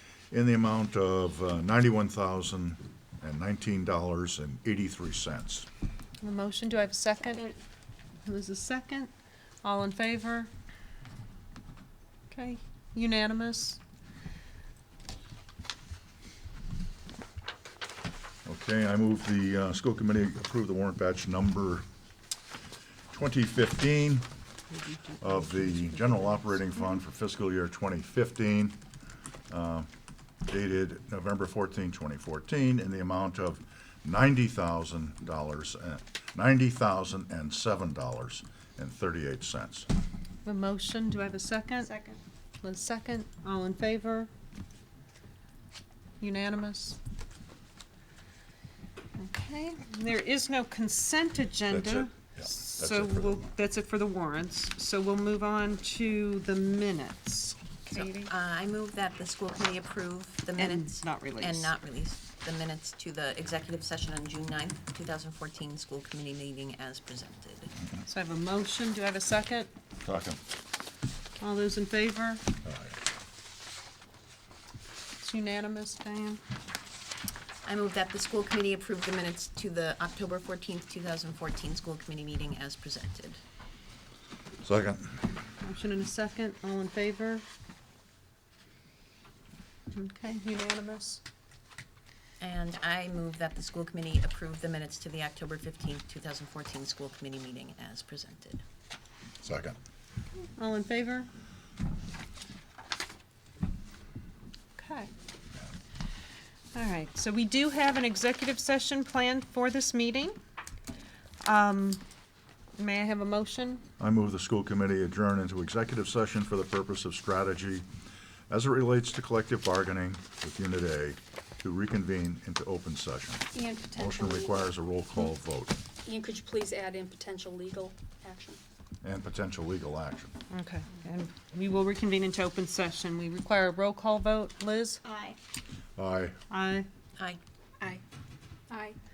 in the amount of uh, $91,019.83. A motion, do I have a second? Second. There's a second. All in favor? Okay, unanimous. Okay, I move the uh, school committee approve the warrant batch number 2015 of the general operating fund for fiscal year 2015, uh, dated November 14, 2014, in the amount of $90,000, uh, $90,007.38. A motion, do I have a second? Second. A second. All in favor? Unanimous. Okay, there is no consent agenda. Yeah, that's So it for the we'll, warrant. that's it for the warrants. So we'll move on to the minutes. Katie? Uh, I move that the school committee approve the And minutes. not release. And not release the minutes to the executive session on June 9th, 2014, school committee meeting as presented. So I have a motion, do I have a second? Second. All those in favor? All right. It's unanimous, Diane? I move that the school committee approve the minutes to the October 14th, 2014, school committee meeting as presented. Second. Motion and a second, all in favor? Okay, unanimous. And I move that the school committee approve the minutes to the October 15th, 2014, school committee meeting as presented. Second. All in favor? Okay. All right, so we do have an executive session planned for this meeting. Um, May I have a motion? I move the school committee adjourn into executive session for the purpose of strategy as it relates to collective bargaining with Unit A to reconvene into open session. And Motion potential legal. requires a roll call vote Ian, could you please add in potential legal action? and potential legal action. Okay, and we will reconvene into open session. We require a roll call vote. Liz? Aye. Aye. Aye. Aye. Aye. Aye.